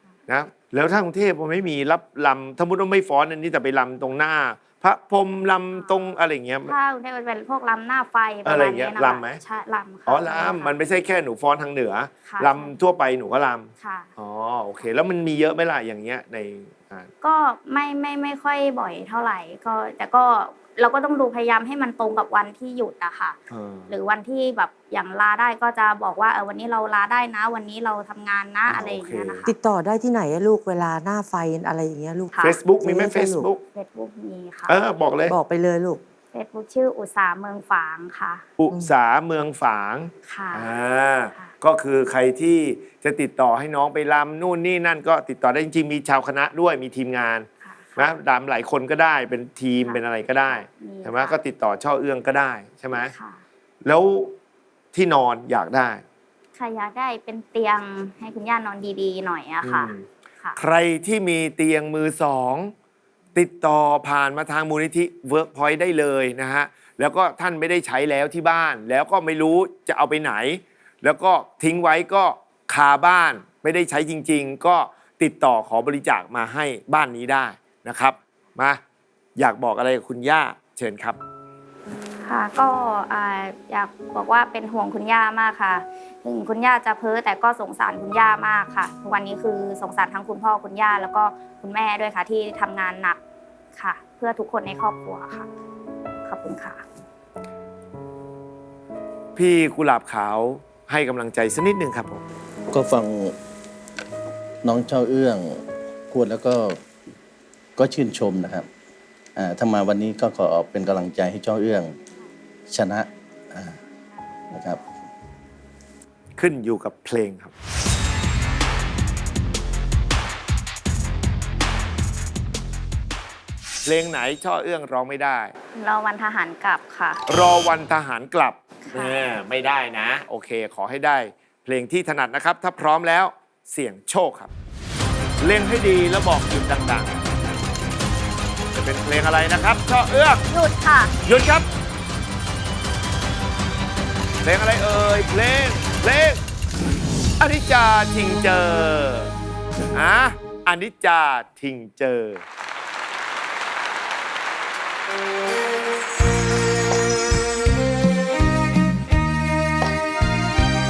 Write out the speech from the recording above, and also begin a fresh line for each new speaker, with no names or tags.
นะแล้วถ้ากรุงเทพมันไม่มีรับลำถ้ามุติว่าไม่ฟ้อนอันนี้แต่ไปลำตรงหน้า พระพรหมลำตรงอะไรอย่างเงี้ย
ถ้ากรุงเทพมันเป็นพวกลำหน้าไฟประ
อะไร
มา
อ
ณ
ย่างเงี้
นี้
ย
นะคะ
ลำไหม
ใช่ลำค่ะ
อ๋อลำมันไม่ใช่แค่หนูฟ้อนทางเหนือ
ค่ะ
ลำทั่วไปหนูก็ล
ค่ะำ
อ๋อโอเค แล้วมันมีเยอะไหมล่ะอย่างเงี้ยในงาน
ก็ไม่ไม่ไม่ค่อยบ่อยเท่าไหร่ก็แต่ก็ เราก็ต้องดูพยายามให้มันตรงกับวันที่หยุดอะค่ะ
เออ
หรือวันที่แบบอย่างลาได้ก็จะบอกว่าเออวันนี้เราลาได้นะ วันนี้เราทำงานนะ
อ่า
อะไรอย่างเงี้ยนะคะ
ติดต่อได้ที่ไหนอะลูกเวลาหน้าไฟอะไรอย่างเงี้ยลูก
ค่ะ
Facebook มีไหม
เฟซบุ๊ก
Facebook
เฟซบุ๊กมีค่ะ
เออบอกเลย
บอกไปเลยลูก
เฟซบุ๊กชื่ออุตสาเมืองฝางค่ะ
อุสาเมืองฝาง
ค่ะ
อ่า
ค่ะ
ก็คือใครที่จะติดต่อให้น้องไปรำนู่นนี่นั่นก็ติดต่อได้จริงๆมีชาวคณะด้วยมีทีมงาน
ค่ะ
นะรำหลายคนก็ได้เป็นทีม
ค่ะ
เป็นอะไรก็ได้
มี
ใช่ไหม
ค่ะ
ก็ติดต่อช่อเอื้องก็ได้ใช่ไหม
ค่ะ
แล้วที่นอนอยากได้
ค่ะอยากได้เป็นเตียงให้คุณย่านอนดีๆ หน่อยอะค่ะ
อืม
ค่ะ
ใครที่มีเตียงมือสอง ติดต่อผ่านมาทางมูลนิธิเวิร์กพอยต์ได้เลยนะฮะ แล้วก็ท่านไม่ได้ใช้แล้วที่บ้าน แล้วก็ไม่รู้จะเอาไปไหน แล้วก็ทิ้งไว้ก็คาบ้าน ไม่ได้ใช้จริง ๆ ก็ติดต่อขอบริจาคมาให้บ้านนี้ได้ นะครับ มาอยากบอกอะไรกับคุณย่าเชิญครับ
ค่ะก็อ่าอยากบอกว่าเป็นห่วงคุณย่ามากค่ะ ถึงคุณย่าจะเพ้อแต่ก็สงสารคุณย่ามากค่ะทุกวันนี้คือสงสารทั้งคุณพ่อคุณย่าแล้วก็คุณแม่ด้วยค่ะที่ทำงานหนักค่ะ เพื่อทุกคนในครอบครัวค่ะ ขอบคุณค่ะ
พี่กุหลาบขาวให้กำลังใจสักนิดหนึ่งครับผม
ก็ฟังน้องเจ้าเอื้องพูดแล้วก็ ก็ชื่นชมนะครับอ่าถ้ามาวันนี้ก็ขอเป็นกำลังใจให้เจ้าเอื้องชนะอ่านะครับ
ขึ้นอยู่กับเพลงครับ เพลงไหนช่อเอื้องร้องไม่ได้
รอวันทหารกลับค่ะ
รอวันทหารกลับ
ค่ะ
เออไม่ได้นะ โอเค ขอให้ได้ เพลงที่ถนัดนะครับ ถ้าพร้อมแล้วเสี่ยงโชคครับ เล่งให้ดีแล้วบอกหยุดดังๆจะ เป็นเพลงอะไรนะครับช่อเอื้อง
หยุดค่ะ
หยุดครับ เพลงอะไรเอ่ยเพลงเพลงอนิจจาทิงเจออะอนิจจาทิงเจอ